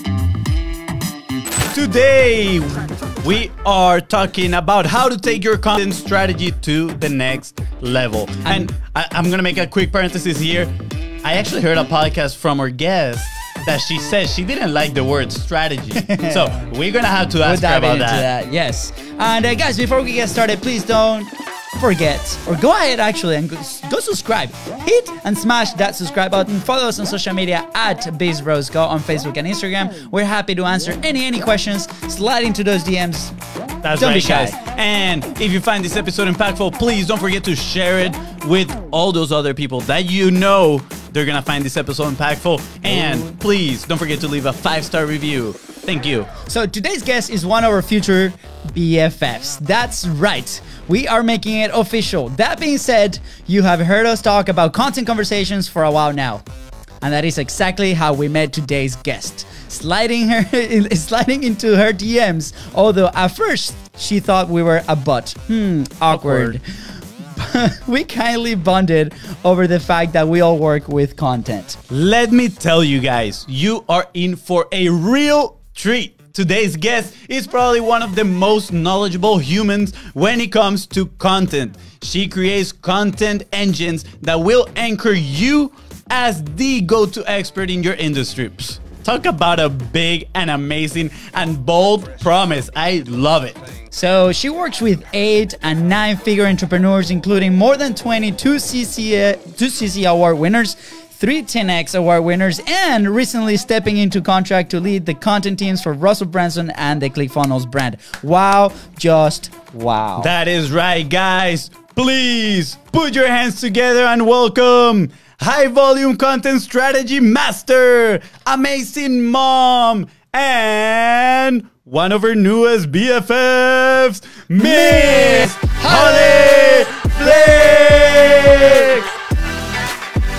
Today, we are talking about how to take your content strategy to the next level. And I, I'm gonna make a quick parenthesis here. I actually heard a podcast from our guest that she said she didn't like the word strategy. so we're gonna have to We'll ask her about that. that. Yes. And uh, guys, before we get started, please don't forget or go ahead actually and go, go subscribe. Hit and smash that subscribe button. Follow us on social media at BizBrosCo on Facebook and Instagram. We're happy to answer any any questions. Slide into those DMs. That's Don't be shy. guys. And if you find this episode impactful, please don't forget to share it with all those other people that you know they're gonna find this episode impactful. And please don't forget to leave a five star review. Thank you. So today's guest is one of our future BFFs. That's right. We are making it official. That being said, you have heard us talk about content conversations for a while now. And that is exactly how we met today's guest. Sliding her sliding into her DMs, although at first she thought we were a butt. Hmm, awkward. we kindly bonded over the fact that we all work with content. Let me tell you guys, you are in for a real treat. Today's guest is probably one of the most knowledgeable humans when it comes to content. She creates content engines that will anchor you as the go to expert in your industry. Psst, Talk about a big and amazing and bold promise. I love it. So she works with eight and nine figure entrepreneurs, including more than 22 CC, two CC award winners, three 10X award winners, and recently stepping into contract to lead the content teams for Russell Brunson and the ClickFunnels brand. Wow, just wow. That is right, guys. Please put your hands together and welcome high volume content strategy master, amazing mom, and one of her newest BFFs, Miss Holly Blake.